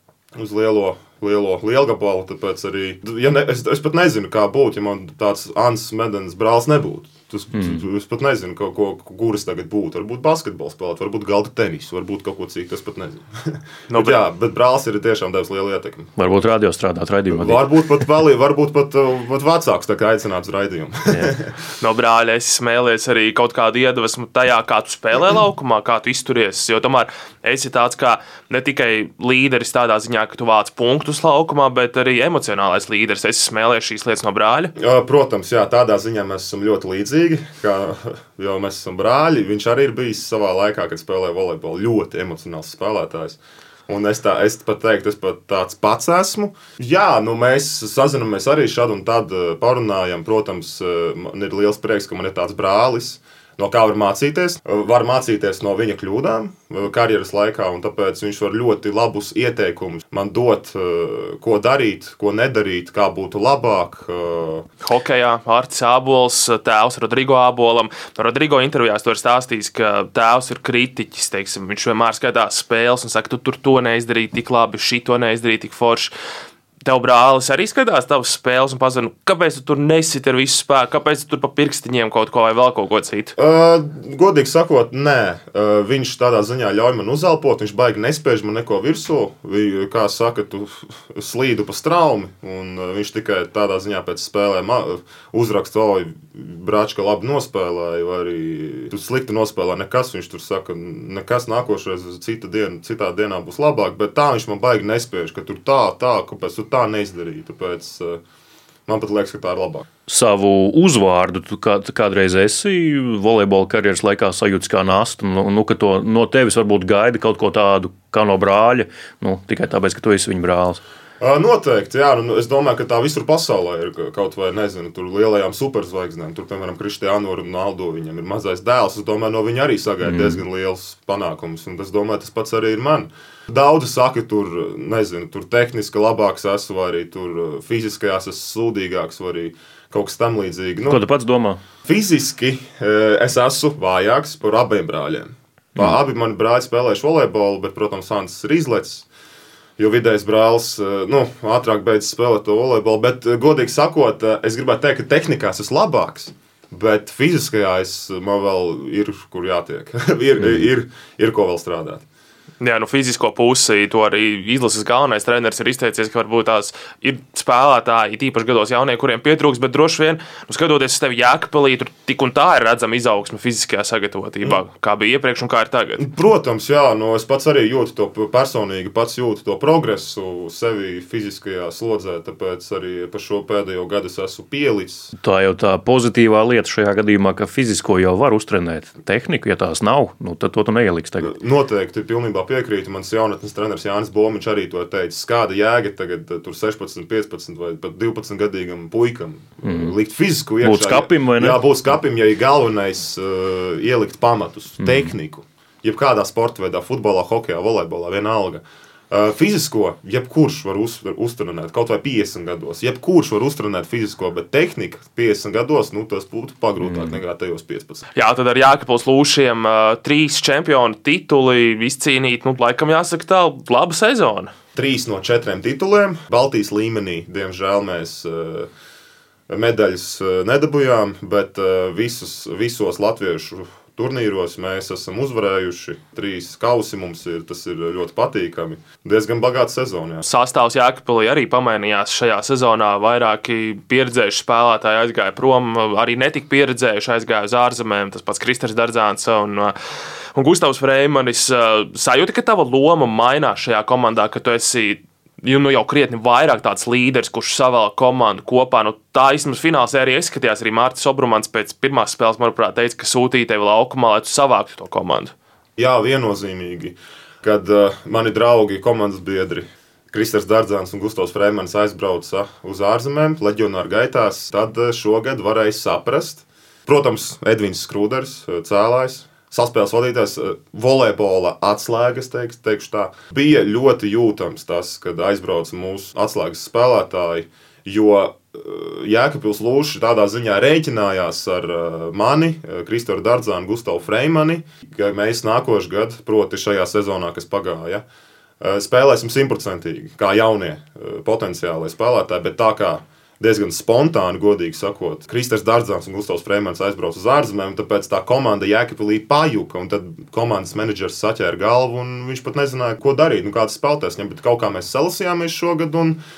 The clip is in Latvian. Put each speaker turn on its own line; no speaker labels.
uz lielo lielo lielgabalu. Tāpēc arī ja ne, es, es pat nezinu, kā būtu, ja man tāds Ansis Medens brālis nebūtu. Tas, mm. Es pat nezinu, ko, ko, kuras tagad būtu. Varbūt basketbols spēlēt, varbūt galda tenisu, varbūt kaut ko citu. Es pat nezinu. no, bet, jā, bet brālis ir tiešām devis lielu ietekmi.
Varbūt radio strādāt raidījumā.
Varbūt pat, vēl, varbūt pat, pat vecāks tā kā aicināts raidījumu.
no brāļa es smēlies arī kaut kādu iedvesmu tajā, kā tu spēlē laukumā, kā tu izturies. Jo tomēr esi tāds kā ne tikai līderis tādā ziņā, ka tu vāc punktus laukumā, bet arī emocionālais līderis. Es smēlēju šīs lietas no brāļa.
Protams, jā, tādā ziņā mēs esam ļoti līdzīgi līdzīgi, kā, jo mēs esam brāļi. Viņš arī ir bijis savā laikā, kad spēlēja volejbolu, ļoti emocionāls spēlētājs. Un es, tā, es pat teiktu, es pat tāds pats esmu. Jā, nu mēs sazināmies arī šādi un tad eh, parunājam. Protams, eh, man ir liels prieks, ka man ir tāds brālis no kā var mācīties. Var mācīties no viņa kļūdām uh, karjeras laikā, un tāpēc viņš var ļoti labus ieteikumus man dot, uh, ko darīt, ko nedarīt, kā būtu labāk. Uh.
Hokejā Arts Abols, tēvs Rodrigo Abolam. Rodrigo intervijās to ir stāstījis, ka tēvs ir kritiķis. Teiksim, viņš vienmēr skatās spēles un saka, tu tur to neizdarīji tik labi, šī to neizdarīji tik forši. Tev brālis arī skatās tavas spēles un pazina, kāpēc tu tur nesit ar visu spēku, kāpēc tu tur pa pirkstiņiem kaut ko vai vēl kaut ko citu?
Uh, godīgi sakot, nē. Uh, viņš tādā ziņā ļauj man uzelpot, viņš baigi nespēj man neko virsū. Vi, kā saka, tu slīdu pa straumi, un uh, viņš tikai tādā ziņā pēc spēlēm uzraksta, oi, brāčka labi nospēlēja, vai arī tu slikti nospēlēji nekas. Viņš tur saka, nekas nākošais cita diena, citā dienā būs labāk, bet tā viņš man baigi nespēj, ka tur tā, tā, kāpēc tu tā neizdarīji. Tāpēc eh, man pat liekas, ka tā ir labāk.
Savu uzvārdu tu kā, kādreiz esi volejbola karjeras laikā sajūta kā nasta. Nu, nu, to, no tevis varbūt gaida kaut ko tādu kā no brāļa, nu, tikai tāpēc, ka tu esi viņa brālis.
Noteikti, jā. Nu, es domāju, ka tā visur pasaulē ir kaut vai, nezinu, tur lielajām superzvaigznēm. Tur, piemēram, Kristiāna Ronaldo, viņam ir mazais dēls. Es domāju, no viņa arī sagaida mm. diezgan liels panākums. Un es domāju, tas pats arī ir man. Daudzi saka, tur, nezinu, tur tehniski labāks esmu, vai arī tur fiziskajās esmu sūdīgāks, vai arī kaut kas tam līdzīgs.
Nu, Ko tu pats domā?
Fiziski es esmu vājāks par abiem brāļiem. Mm. Abi mani brāļi spēlējuši volejbolu, bet, protams, Ants ir izlecis. Jo vidējais brālis eh, nu, ātrāk beidz spēlēt to volejbolu. Bet, eh, godīgi sakot, eh, es gribētu teikt, ka tehnikās esmu labāks. Bet fiziskajā es, man vēl ir, kur jātiek. ir, mm. ir, ir ko vēl strādāt.
Jā, nu, fizisko pusi to arī izlases galvenais treneris ir izteicies, ka varbūt tās ir spēlētāji, tīpaši gados jaunie, kuriem pietrūks, bet droši vien, nu, skatoties uz tevi jēkapelī, tur tik un tā ir redzama izaugsme fiziskajā sagatavotībā, mm. kā bija iepriekš un kā ir tagad.
Protams, jā, nu, es pats arī jūtu to personīgi, pats jūtu to progresu sevi fiziskajā slodzē, tāpēc arī par šo pēdējo gadu es esmu pielicis.
Tā jau tā pozitīvā lieta šajā gadījumā, ka fizisko jau var uztrenēt. Tehniku, ja tās nav, nu, tad to tu neieliks tagad.
Noteikti, pilnībā piekrītu. Mans jaunatnes treneris Jānis Bomiņš arī to teica. Kāda jēga tagad uh, tur 16, 15 vai pat 12 gadīgam puikam mm. likt fizisku
iekšā? Būt skapim vai ne?
Jā, būt skapim, ja ir galvenais uh, ielikt pamatus, mm. tehniku. Jebkādā sporta veidā, futbolā, hokeja, volejbolā, vienalga. Uh, fizisko, jebkurš var uz, uzturnēt, kaut vai 50 gados. Jebkurš var uzturnēt fizisko, bet tehnika 50 gados, nu, tas būtu pagrūtāk mm. nekā tajos 15.
Jā, tad ar Jākapils Lūšiem uh, trīs čempionu tituli izcīnīt, nu, laikam jāsaka tā, laba sezona.
Trīs no četriem tituliem Baltijas līmenī, diemžēl mēs. Uh, Medaļas nedabūjām, bet visus, visos latviešu turnīros mēs esam uzvarējuši. Trīs kausi mums ir, tas ir ļoti patīkami. Diezgan bagāts sezonā.
Sastāvs Jēkabīlī arī pamainījās šajā sezonā. Vairāki pieredzējuši spēlētāji aizgāja prom, arī netik pieredzējuši aizgāja uz ārzemēm. Tas pats Kristers Dardzāns un, un Gustavs Freimanis. Sajūta, ka tava loma mainās šajā komandā, ka tu esi nu, jau krietni vairāk tāds līderis, kurš savēl komandu kopā. Nu, tā īstenībā finālā arī izskatījās. Arī Mārcis Obrumans pēc pirmās spēles, manuprāt, teica, ka sūtīja tevi laukumā, lai tu savāktu to komandu.
Jā, viennozīmīgi. Kad uh, mani draugi, komandas biedri, Kristers Dārdzāns un Gustavs Freimans aizbrauca uz ārzemēm, leģionāru gaitās, tad uh, šogad varēja saprast. Protams, Edvins Skrūders, uh, cēlājs, saspēles vadītājs, eh, volejbola atslēgas, teiks, teikšu tā, bija ļoti jūtams tas, kad aizbrauca mūsu atslēgas spēlētāji. Jo eh, Jēkabils Lūšs tādā ziņā rēķinājās ar eh, mani, Kristofru Dārdzānu, Gustavu Freimani, ka mēs nākošais gads, proti, šajā sezonā, kas pagāja, spēlēsim simtprocentīgi, kā jaunie potenciālie spēlētāji. Bet tā kā diezgan spontāni, godīgi sakot. Kristers Dārdzāns un Gustavs Freemans aizbrauca uz ārzemēm, un tāpēc tā komanda Jēkabīlī pajuka. Tad komandas menedžers saķēra galvu, un viņš pat nezināja, ko darīt, nu, kādas spēlētājs ņemt. Bet kaut kā mēs salasījāmies šogad. Un,